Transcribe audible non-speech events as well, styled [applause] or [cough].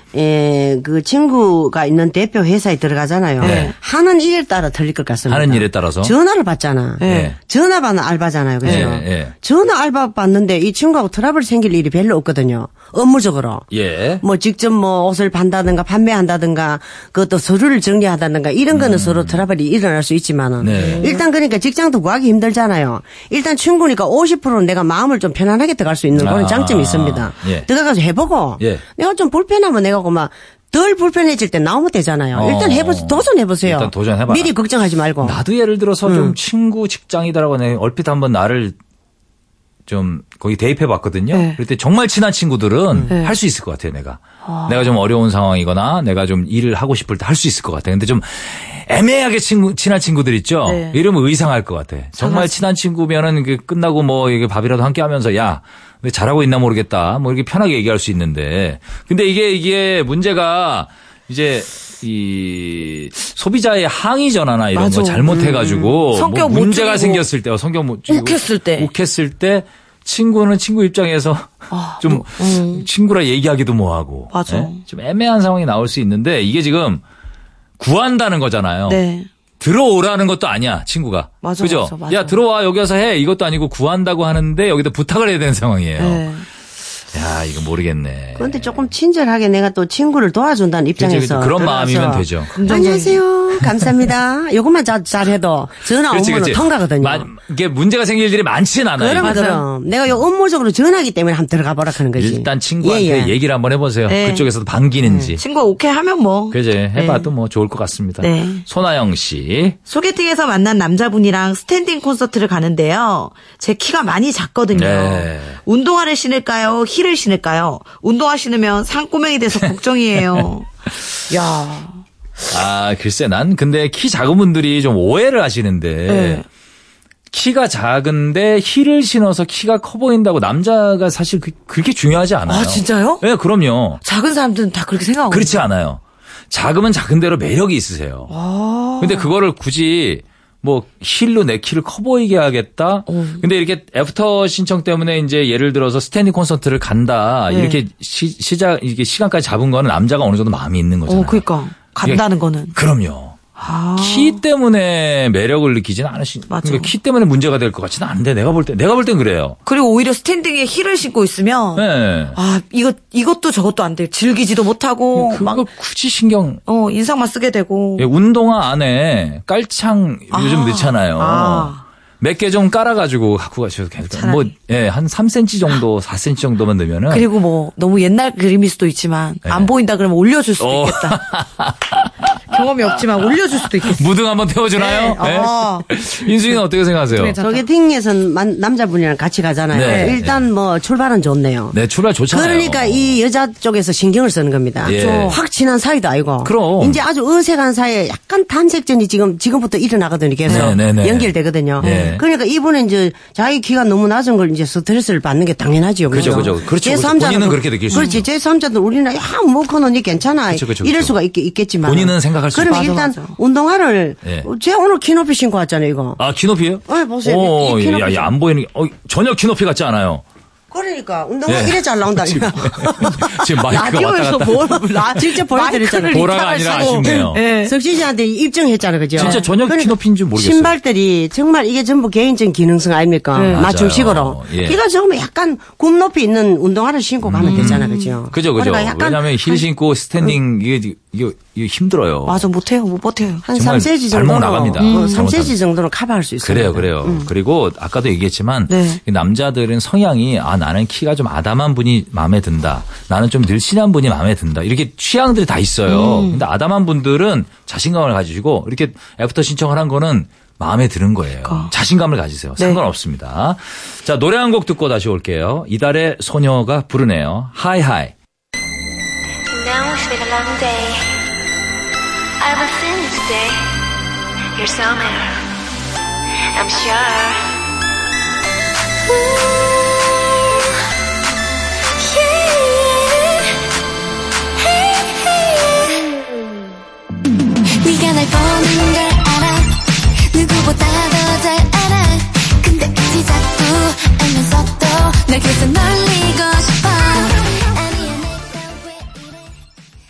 예, 그 친구가 있는 대표 회사에 들어가잖아요. 네. 하는 일에 따라 틀릴 것 같습니다. 하는 일에 따라서. 전화를 받잖아. 네. 전화 받는 알바잖아요. 그죠? 네, 네. 전화 알바 받는데 이 친구하고 트러블 생길 일이 별로 없거든요. 업무적으로. 예. 뭐 직접 뭐 옷을 판다든가 판매한다든가 그것도 서류를 정리하다든가 이런 거는 서로 트러블이 일어날 수 있지만은 음. 네. 일단 그러니까 직장도 구하기 힘들잖아요. 일단 친구니까 50%는 내가 마음을 좀 편안하게 들어갈 수 있는 그런 아, 장점이 있습니다. 예. 들어가서 해보고 예. 내가 좀 불편하면 내가 그막 덜 불편해질 때 나오면 되잖아요. 어. 일단 해보세요. 도전해보세요. 일단 도전해봐라. 미리 걱정하지 말고. 나도 예를 들어서 음. 좀 친구 직장이다라고 내 얼핏 한번 나를 좀 거기 대입해 봤거든요. 네. 그때 정말 친한 친구들은 네. 할 수 있을 것 같아요, 내가. 내가 좀 어려운 상황이거나 내가 좀 일을 하고 싶을 때 할 수 있을 것 같아. 근데 좀 애매하게 친구, 친한 친구들 있죠? 네. 이러면 의상할 것 같아. 정말 친한 친구면은 이게 끝나고 뭐 이게 밥이라도 함께 하면서 야, 근데 잘하고 있나 모르겠다. 뭐 이렇게 편하게 얘기할 수 있는데. 근데 이게, 이게 문제가 이제 이 소비자의 항의 전화나 이런 맞아. 음. 거 잘못해가지고 성격 뭐 못 문제가 줄이고. 생겼을 때, 어, 성격 못 줄이고 욱했을 때. 욱했을 때 친구는 친구 입장에서 [laughs] 좀 친구라 얘기하기도 뭐하고 아, 뭐, 음. 맞아. 예? 좀 애매한 상황이 나올 수 있는데 이게 지금 구한다는 거잖아요. 네. 들어오라는 것도 아니야 친구가 맞아, 그죠? 맞아, 맞아. 야 들어와 여기 와서 해 이것도 아니고 구한다고 하는데 여기다 부탁을 해야 되는 상황이에요. 네. 야 이거 모르겠네. 그런데 조금 친절하게 내가 또 친구를 도와준다는 입장에서 그런 마음이면 들어와서 되죠. 안녕하세요. [laughs] 감사합니다. 요것만 자- 잘해도 전화 오면 통과거든요. 마- 이게 문제가 생길 일이 많진 않아요. 그럼 이게. 그럼 내가 요 업무적으로 전화하기 때문에 한번 들어가 보라 하는 거지. 예, 일단 친구한테 얘기를 한번 해보세요. 예, 네. 그쪽에서도 반기는지. 친구가 오케이 하면 뭐. 그제 해봐도 뭐 좋을 것 같습니다. 네. 손아영 씨. 소개팅에서 만난 남자분이랑 스탠딩 콘서트를 가는데요. 제 키가 많이 작거든요. 네. 운동화를 신을까요? 힐을 신을까요? 운동화 신으면 산꼬맹이 [laughs] 돼서 걱정이에요. 네. 야. 아 글쎄 난 근데 키 작은 분들이 좀 오해를 하시는데 네. 키가 작은데 힐을 신어서 키가 커 보인다고 남자가 사실 그, 그렇게 중요하지 않아요. 아, 진짜요? 네, 그럼요. 작은 사람들은 다 그렇게 생각하고. 그렇지 않아요. 작으면 작은 대로 매력이 있으세요. 아. 근데 그거를 굳이 뭐 힐로 내 키를 커 보이게 하겠다. 어. 근데 이렇게 애프터 신청 때문에 이제 예를 들어서 스탠딩 콘서트를 간다. 네. 이렇게 시, 작 이렇게 시간까지 잡은 거는 남자가 어느 정도 마음이 있는 거잖아요. 어, 그니까. 간다는 거는. 그럼요. 아. 키 때문에 매력을 느끼지는 않으신. 맞아. 그러니까 키 때문에 문제가 될 것 같지는 않은데 내가 볼 때 내가 볼 땐 그래요. 그리고 오히려 스탠딩에 힐을 신고 어. 있으면. 네. 아, 이거, 이것도 저것도 안 돼. 즐기지도 못하고. 아, 그거 막, 굳이 신경 어, 인상만 쓰게 되고. 예, 운동화 안에 깔창 요즘 아. 넣잖아요. 아. 몇 개 좀 깔아가지고 갖고 가셔도 괜찮아요. 뭐, 예, 한 3cm 정도, 4cm 정도만 넣으면은. 그리고 뭐 너무 옛날 그림일 수도 있지만 안 보인다 그러면 올려줄 수도 네. 어. 있겠다. [laughs] 경험이 없지만 올려줄 수도 있겠다. 무등 한번 태워주나요? 네, 예? 어. [laughs] 인수이는 어떻게 생각하세요? 괜찮다. 소개팅에서는 만- 남자분이랑 같이 가잖아요. 네. 일단 뭐 출발은 좋네요. 네, 출발 좋잖아요. 그러니까 이 여자 쪽에서 신경을 쓰는 겁니다. 예. 좀확 친한 사이도 아니고. 그럼. 이제 아주 어색한 사이에 약간 탐색전이 지금 지금부터 일어나거든요. 계속 네, 네, 네. 연결되거든요. 네. 그러니까 이분은 이제 자기 키가 너무 낮은 걸 이제 스트레스를 받는 게 당연하지요. 그죠, 그죠? 그죠. 그렇죠, 그렇죠. 제3자는 뭐 본인은 그렇게 느낄 수 그렇지. 제 3자도 우리는 야, 뭐 커너니 괜찮아. 그쵸, 그쵸, 이럴 그쵸. 수가 있, 겠지만 본인은 생각할 수 그러면 있죠. 일단 맞아, 맞아. 운동화를 예. 어, 제가 오늘 키 높이 신고 왔잖아요, 이거. 아, 키높이에요? 네, 보세요. 오, 예, 이- 이 키높이 야, 좀- 야, 안 보이는 게, 어, 전혀 키높이 같지 않아요. 그러니까 운동화 예. 이래 잘 [laughs] 나온다. 지금 마이크가 왔다 갔다. [laughs] 라 직접 보여드렸잖아요. 보라가 아니라 아쉽네요. 예. 어, 석진 씨한테 입증했잖아요, 그죠? 그러니까 진짜 전혀 키 높이인 줄 모르겠어요. 신발들이 정말 이게 전부 개인적인 기능성 아닙니까? 네. 맞아요. 맞춤식으로. 예. 음. 키가 조금 약간 굽 높이 있는 운동화를 신고 가면 되잖아, 그죠? 그죠, 그죠. 그러니까 약간 그 왜냐면 힐 신고 스탠딩, 이게, 이게, 이게 힘들어요. 맞아 못해요 못 버텨요. 한 정말 3cm 발목 정도로 나갑니다. 음. 잘못하면. 3cm 정도로 커버할 수 있어요. 그래요, 그래요. 그리고 아까도 얘기했지만 네. 이 남자들은 성향이 아 나는 키가 좀 아담한 분이 마음에 든다. 나는 좀 늘씬한 분이 마음에 든다. 이렇게 취향들이 다 있어요. 근데 아담한 분들은 자신감을 가지고 이렇게 애프터 신청을 한 거는 마음에 드는 거예요. 자신감을 가지세요. 상관없습니다. 자, 노래 한 곡 듣고 다시 올게요. 이달의 소녀가 부르네요. 하이하이. Now it's been a long day. I will finish today. You're somewhere. I'm sure. Ooh, yeah. Hey, hey. 네가 날 보는 걸 알아 누구보다 더 잘 알아 근데 어찌 자꾸 알면서 또날 계속 놀리고 싶어 아니야 내가 왜 이래